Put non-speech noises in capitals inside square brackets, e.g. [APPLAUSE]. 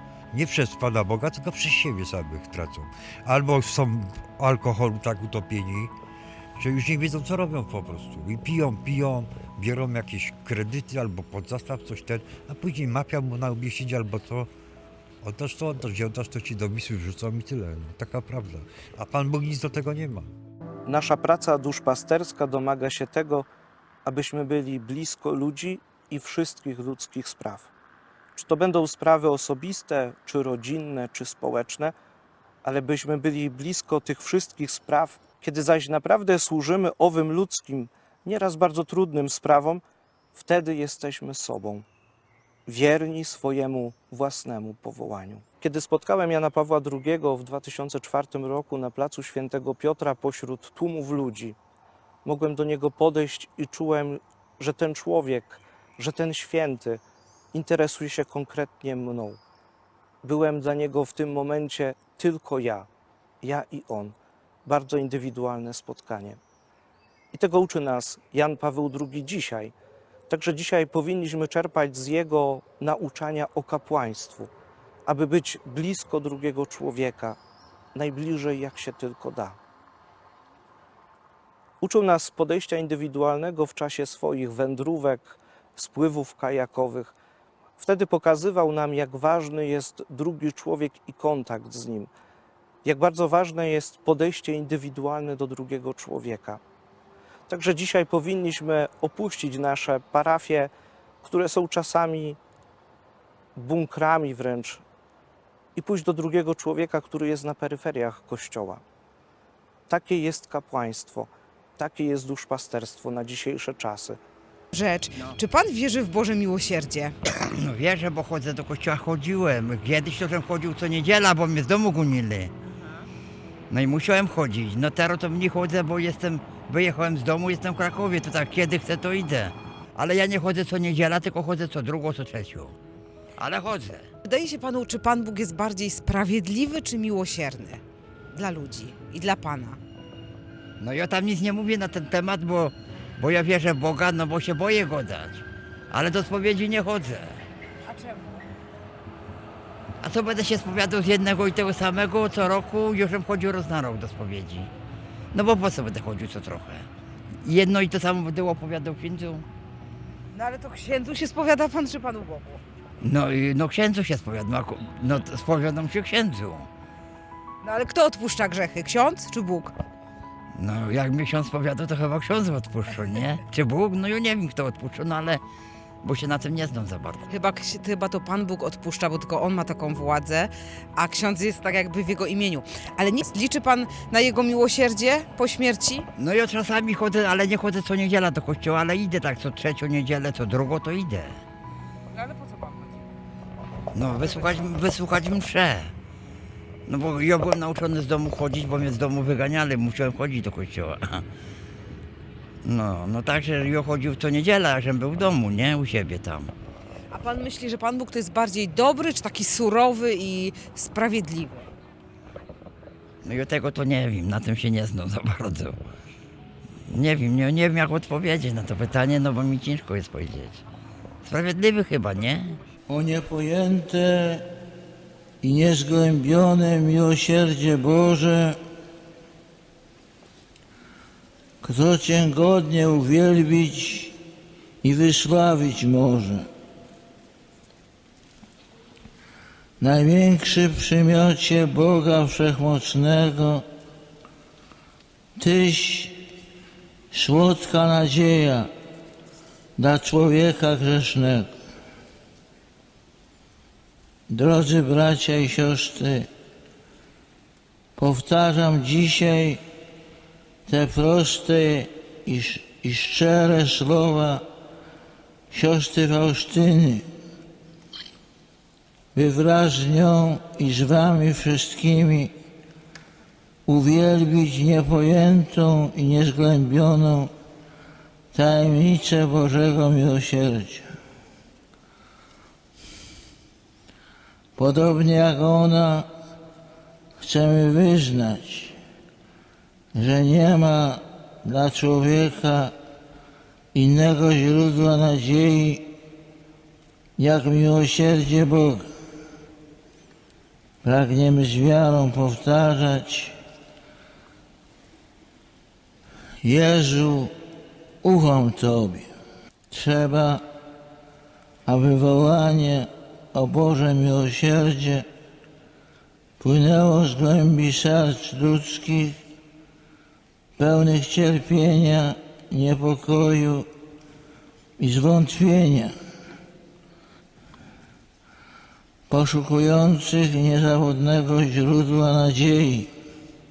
Nie przez Pana Boga, tylko przez siebie samych tracą. Albo są w alkoholu tak utopieni, że już nie wiedzą, co robią po prostu. I piją, piją, biorą jakieś kredyty albo pod zastaw coś ten, a później mafia mu na łbie siedzi albo co. Oddasz to, oddasz, nie oddasz to ci do misy wrzucą i tyle. No, taka prawda. A Pan Bóg nic do tego nie ma. Nasza praca duszpasterska domaga się tego, abyśmy byli blisko ludzi i wszystkich ludzkich spraw. Czy to będą sprawy osobiste, czy rodzinne, czy społeczne, ale byśmy byli blisko tych wszystkich spraw, kiedy zaś naprawdę służymy owym ludzkim, nieraz bardzo trudnym sprawom, wtedy jesteśmy sobą, wierni swojemu własnemu powołaniu. Kiedy spotkałem Jana Pawła II w 2004 roku na placu Świętego Piotra pośród tłumów ludzi, mogłem do niego podejść i czułem, że ten człowiek, że ten święty interesuje się konkretnie mną. Byłem dla niego w tym momencie tylko ja, ja i on. Bardzo indywidualne spotkanie. I tego uczy nas Jan Paweł II dzisiaj. Także dzisiaj powinniśmy czerpać z jego nauczania o kapłaństwu, aby być blisko drugiego człowieka, najbliżej jak się tylko da. Uczył nas podejścia indywidualnego w czasie swoich wędrówek, spływów kajakowych. Wtedy pokazywał nam, jak ważny jest drugi człowiek i kontakt z nim, jak bardzo ważne jest podejście indywidualne do drugiego człowieka. Także dzisiaj powinniśmy opuścić nasze parafie, które są czasami bunkrami wręcz, i pójść do drugiego człowieka, który jest na peryferiach kościoła. Takie jest kapłaństwo, takie jest duszpasterstwo na dzisiejsze czasy. Rzecz, czy pan wierzy w Boże miłosierdzie? [CLEARS THROAT] No wierzę, bo chodzę do kościoła, chodziłem. Kiedyś to żem chodził co niedziela, bo mnie z domu gonili. No i musiałem chodzić. No teraz to nie chodzę, bo jestem, wyjechałem z domu, jestem w Krakowie, to tak kiedy chcę, to idę. Ale ja nie chodzę co niedziela, tylko chodzę co drugą, co trzecią. Ale chodzę. Wydaje się panu, czy Pan Bóg jest bardziej sprawiedliwy czy miłosierny dla ludzi i dla Pana? No ja tam nic nie mówię na ten temat, bo, bo ja wierzę w Boga, no bo się boję go dać. Ale do spowiedzi nie chodzę. A czemu? A co będę się spowiadał z jednego i tego samego co roku? Już bym chodził raz na rok do spowiedzi. No bo po co będę chodził co trochę? Jedno i to samo będę opowiadał księdzu. No ale to księdzu się spowiada Pan czy Panu Bogu? No, i- no księdzu się spowiadam, no to spowiadam się księdzu. No ale kto odpuszcza grzechy? Ksiądz czy Bóg? No, jak mi ksiądz powiadał, to chyba ksiądz odpuszczał, nie? Czy Bóg? No ja nie wiem, kto odpuszczał, no ale... Bo się na tym nie znam za bardzo. Chyba, chyba to Pan Bóg odpuszcza, bo tylko On ma taką władzę, a ksiądz jest tak jakby w Jego imieniu. Ale nie liczy Pan na Jego miłosierdzie po śmierci? No ja czasami chodzę, ale nie chodzę co niedziela do kościoła, ale idę tak co trzecią niedzielę, co drugą, to idę. Ale po co Pan chodzi? No, wysłuchać, wysłuchać mszę. No bo ja byłem nauczony z domu chodzić, bo mnie z domu wyganiali, musiałem chodzić do kościoła. No, no także ja chodził co niedziela, żebym był w domu, nie? U siebie tam. A Pan myśli, że Pan Bóg to jest bardziej dobry, czy taki surowy i sprawiedliwy? No i tego to nie wiem, na tym się nie znam za bardzo. Nie wiem, nie, nie wiem jak odpowiedzieć na to pytanie, no bo mi ciężko jest powiedzieć. Sprawiedliwy chyba, nie? O niepojęte i niezgłębione miłosierdzie Boże, kto Cię godnie uwielbić i wysławić może. Największy przymiocie Boga Wszechmocnego, Tyś słodka nadzieja dla człowieka grzesznego. Drodzy bracia i siostry, powtarzam dzisiaj te proste i, i szczere słowa siostry Faustyny, by wraz z nią i z wami wszystkimi uwielbić niepojętą i niezgłębioną tajemnicę Bożego Miłosierdzia. Podobnie jak ona, chcemy wyznać, że nie ma dla człowieka innego źródła nadziei jak miłosierdzie Boga. Pragniemy z wiarą powtarzać: Jezu, ufam Tobie. Trzeba, aby wołanie o Boże miłosierdzie płynęło z głębi serc ludzkich, pełnych cierpienia, niepokoju i zwątpienia, poszukujących niezawodnego źródła nadziei.